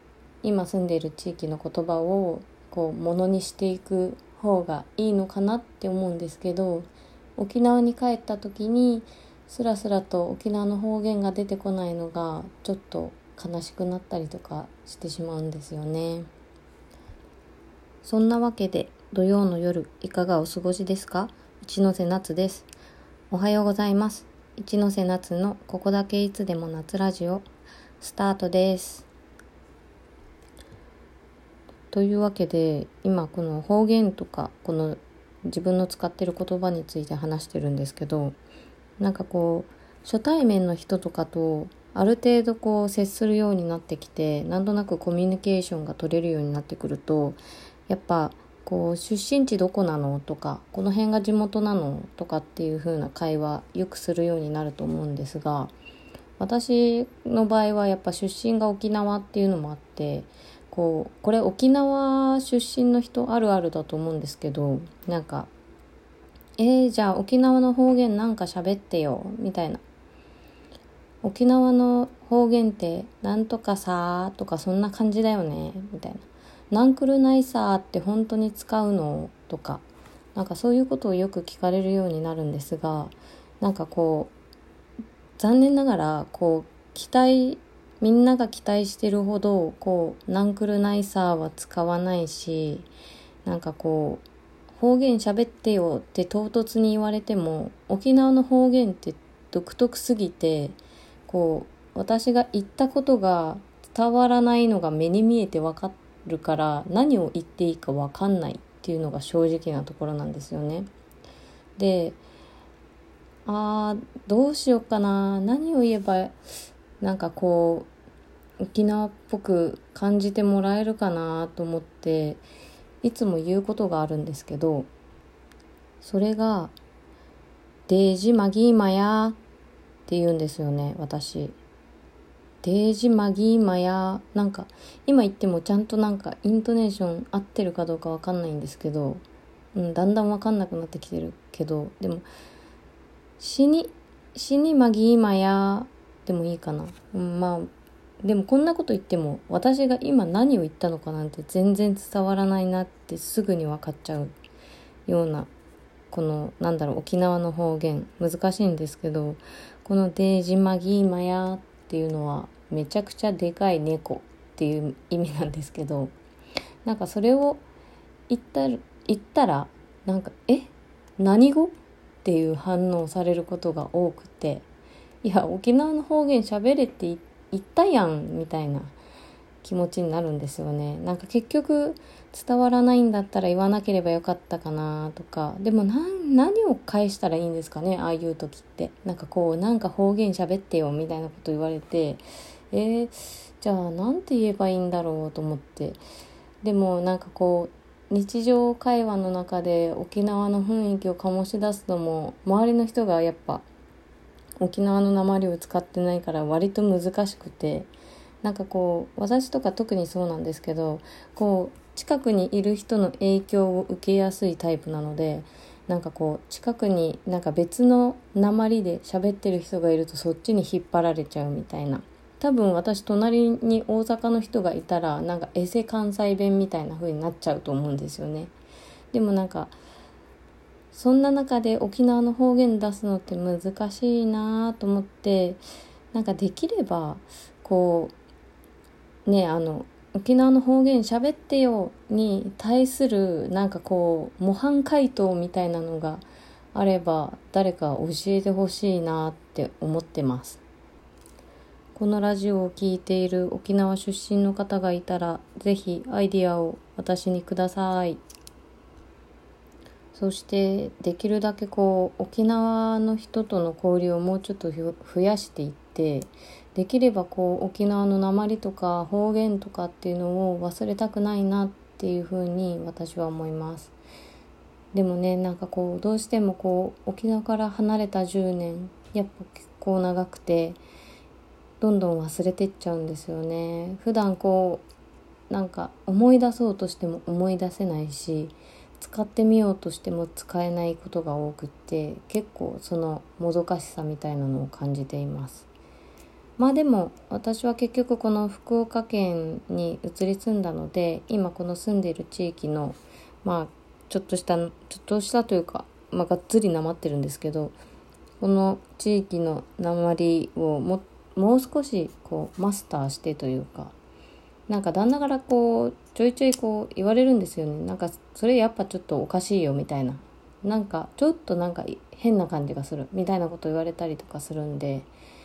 今住んでいる地域の言葉をこうものにしていく方がいいのかなって思うんですけど沖縄に帰った時にスラスラと沖縄の方言が出てこないのがちょっと悲しくなったりとかしてしまうんですよね。そんなわけで土曜の夜いかがお過ごしですか？一ノ瀬夏です。おはようございます。一ノ瀬夏のここだけいつでも夏ラジオスタートです。というわけで今この方言とかこの自分の使ってる言葉について話してるんですけどなんかこう初対面の人とかとある程度こう接するようになってきてなんとなくコミュニケーションが取れるようになってくるとやっぱこう出身地どこなのとかこの辺が地元なのとかっていう風な会話よくするようになると思うんですが私の場合はやっぱ出身が沖縄っていうのもあってこうこれ沖縄出身の人あるあるだと思うんですけどなんか「えー、じゃあ沖縄の方言なんか喋ってよ」みたいな「沖縄の方言ってなんとかさ」とかそんな感じだよねみたいな。ナンクルナイサーって本当に使うの？とかなんかそういうことをよく聞かれるようになるんですがなんかこう残念ながらこう期待みんなが期待してるほどこうナンクルナイサーは使わないしなんかこう方言喋ってよって唐突に言われても沖縄の方言って独特すぎてこう私が言ったことが伝わらないのが目に見えて分かるから何を言っていいか分かんないっていうのが正直なところなんですよね。であーどうしようかな何を言えばなんかこう沖縄っぽく感じてもらえるかなと思っていつも言うことがあるんですけどそれが「デージマギーマや」って言うんですよね私。デージマギーマやなんか今言ってもちゃんとなんかイントネーション合ってるかどうかわかんないんですけど、うん、だんだんわかんなくなってきてるけどでも死に死にマギーマヤやでもいいかな、うん、まあでもこんなこと言っても私が今何を言ったのかなんて全然伝わらないなってすぐに分かっちゃうようなこのなんだろう沖縄の方言難しいんですけどこの「デージマギーマや」っていうのはめちゃくちゃでかい猫っていう意味なんですけどなんかそれを言った言ったらなんか「え？何語?」っていう反応されることが多くて「いや沖縄の方言喋れって言ったやん」みたいな気持ちになるんですよね。なんか結局伝わらないんだったら言わなければよかったかなとか。でも何を返したらいいんですかねああいう時って。なんかこうなんか方言喋ってよみたいなこと言われて。えー、じゃあ何て言えばいいんだろうと思って。でもなんかこう日常会話の中で沖縄の雰囲気を醸し出すのも周りの人がやっぱ沖縄の鉛を使ってないから割と難しくてなんかこう私とか特にそうなんですけどこう近くにいる人の影響を受けやすいタイプなのでなんかこう近くになんか別の鉛で喋ってる人がいるとそっちに引っ張られちゃうみたいな。多分私隣に大阪の人がいたらなんかエセ関西弁みたいな風になっちゃうと思うんですよね。でもなんかそんな中で沖縄の方言出すのって難しいなと思ってなんかできればこうねあの沖縄の方言喋ってよに対するなんかこう模範解答みたいなのがあれば誰か教えてほしいなって思ってますこのラジオを聴いている沖縄出身の方がいたら、ぜひアイディアを私にください。そしてできるだけこう沖縄の人との交流をもうちょっと増やしていってできればこう沖縄の鉛とか方言とかっていうのを忘れたくないなっていうふうに私は思います。でもねなんかこうどうしてもこう沖縄から離れた10年やっぱ結構長くてどんどん忘れてっちゃうんですよね普段こうなんか思い出そうとしても思い出せないし使ってみようとしても使えないことが多くって結構そのもどかしさみたいなのを感じています。まあでも私は結局この福岡県に移り住んだので今この住んでいる地域のまあちょっとしたちょっとしたというかまあがっつりなまってるんですけどこの地域の鉛をももう少しこうマスターしてというかなんか旦那からこうちょいちょいこう言われるんですよね。なんかそれやっぱちょっとおかしいよみたいな。なんかちょっとなんか変な感じがするみたいなこと言われたりとかするんで。